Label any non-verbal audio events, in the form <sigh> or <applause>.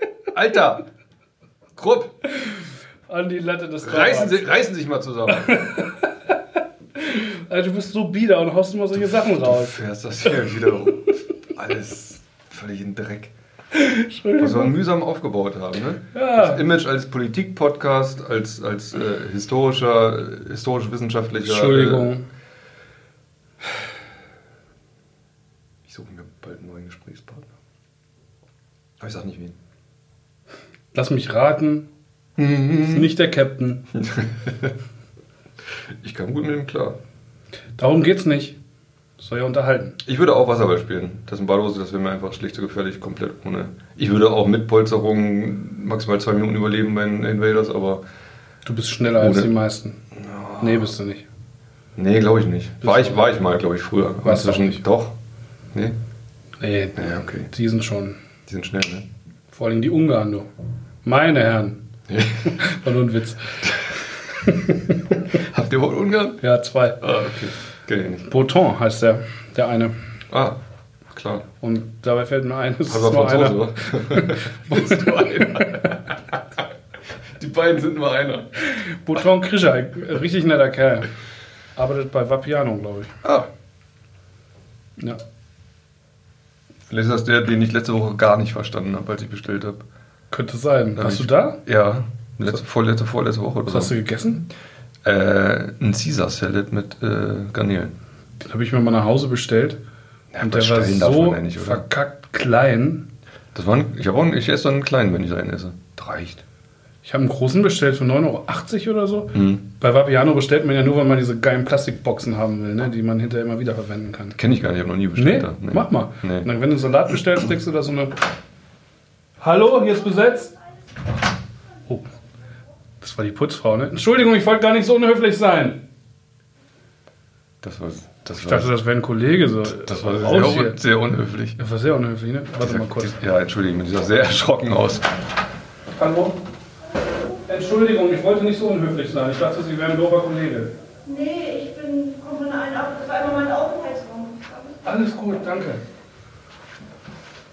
Alter! Krupp! An die Latte des Reißen Torwarts. Sie, reißen Sie sich <laughs> mal zusammen. Alter, Äh, du bist so bieder und haust immer solche Sachen raus. Fährst das hier wieder rum. Alles völlig in Dreck. Was wir Entschuldigung. mühsam aufgebaut haben, ne? Ja. Das Image als Politik-Podcast, als, als äh, historischer, äh, historisch-wissenschaftlicher. Äh, Entschuldigung. ich suche mir bald einen neuen Gesprächspartner. Aber ich sag <laughs> nicht wen. Lass mich raten. Mhm. Ist nicht der Captain. Ich kam gut mit ihm klar. Darum geht's nicht. Das soll ja unterhalten. Ich würde auch Wasserball spielen. Das ist ein Ballhose, das wäre mir einfach schlicht so gefährlich, komplett ohne. Ich würde auch mit Polsterung maximal zwei Minuten überleben bei den Invaders, aber Du bist schneller als Oder- die meisten. Nee, bist du nicht. nee, glaube ich nicht. War ich, war ich mal, glaube ich, früher. Aber Warst du inzwischen- nicht? Doch. Nee? Nee, Ja, okay. die sind schon. Die sind schnell, ne? Vor allem die Ungarn, du. Meine Herren. Nee. War nur ein Witz. <laughs> Habt ihr überhaupt Ungarn? Ja, zwei. Ah, okay. Kenn ich nicht. Breton heißt der, der eine. Ah, klar. Und dabei fällt mir ein, es ist Halber nur Franzose, einer. oder? <laughs> Ist nur einer. Die beiden sind nur einer. Breton Krischer, richtig netter Kerl. Arbeitet bei Vapiano, glaube ich. Ah, Ja. vielleicht ist das der, den ich letzte Woche gar nicht verstanden habe, als ich bestellt habe. Könnte sein. Ja, Warst du ich- da? Ja, letzte, vorletzte, vorletzte Woche oder Was hast so. du gegessen? Äh, ein Caesar Salad mit äh, Garnelen. Den habe ich mir mal nach Hause bestellt. Ja, und der war bestellen so darf man ja nicht, oder? verkackt klein. Das waren, ich, hab auch, ich esse dann einen kleinen, wenn ich einen esse. Das reicht. Ich habe einen großen bestellt für 9,80 Euro oder so. Mhm. Bei Vapiano bestellt man ja nur, weil man diese geilen Plastikboxen haben will, ne? die man hinterher immer wieder verwenden kann. Kenne ich gar nicht, habe noch nie Nee, bestellt. da. Nee. mach mal. Nee. Und dann, wenn du einen Salat bestellst, kriegst du da so eine. Hallo, hier ist besetzt. Oh, das war die Putzfrau, ne? Entschuldigung, ich wollte gar nicht so unhöflich sein. Das war, das Ich war, dachte, das wäre ein Kollege so. das war Raus sehr, hier. un, sehr unhöflich. Das war sehr unhöflich, ne? Warte mal kurz. Ja, entschuldige, die sah sehr <laughs> erschrocken aus. Hallo? Entschuldigung, ich wollte nicht so unhöflich sein. Ich dachte, Sie wären ein dober Kollege. Nee, ich bin kommunal, ab- das war immer mein Aufenthaltsraum. Alles gut, danke.